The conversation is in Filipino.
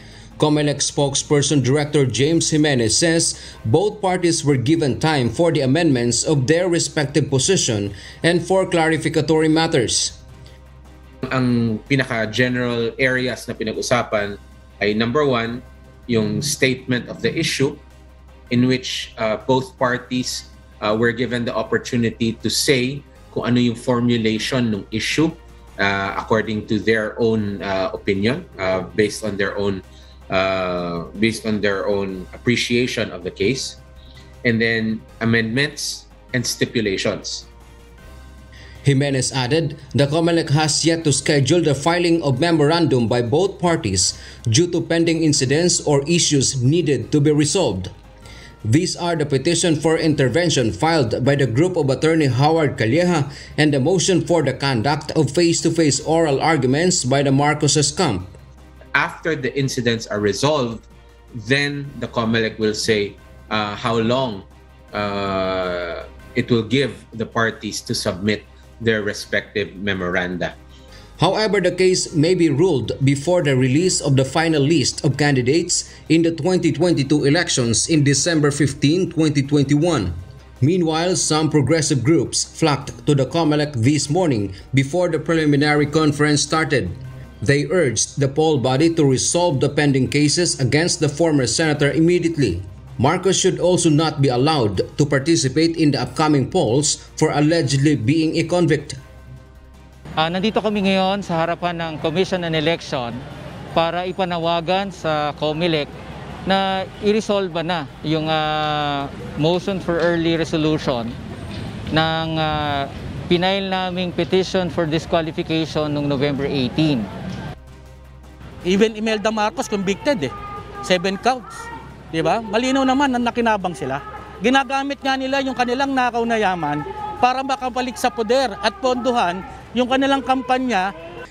COMELEC spokesperson Director James Jimenez says both parties were given time for the amendments of their respective position and for clarificatory matters. Ang pinaka-general areas na pinag-usapan ay number one, yung statement of the issue in which uh, both parties uh, were given the opportunity to say kung ano yung formulation ng issue uh, according to their own uh, opinion uh, based on their own uh, based on their own appreciation of the case and then amendments and stipulations Jimenez added, the COMELEC has yet to schedule the filing of memorandum by both parties due to pending incidents or issues needed to be resolved. These are the petition for intervention filed by the group of attorney Howard Calleja and the motion for the conduct of face-to-face oral arguments by the Marcoses camp. After the incidents are resolved, then the COMELEC will say uh, how long uh, it will give the parties to submit their respective memoranda. However, the case may be ruled before the release of the final list of candidates in the 2022 elections in December 15, 2021. Meanwhile, some progressive groups flocked to the COMELEC this morning before the preliminary conference started. They urged the poll body to resolve the pending cases against the former senator immediately. Marcos should also not be allowed to participate in the upcoming polls for allegedly being a convict. Uh, nandito kami ngayon sa harapan ng Commission on Election para ipanawagan sa COMELEC na i-resolve na yung uh, motion for early resolution ng uh, pinail naming petition for disqualification noong November 18. Even Imelda Marcos convicted eh. Seven counts. Di ba? Malinaw naman na nakinabang sila. Ginagamit nga nila yung kanilang nakaw na yaman para makabalik sa poder at ponduhan yung kanilang kampanya.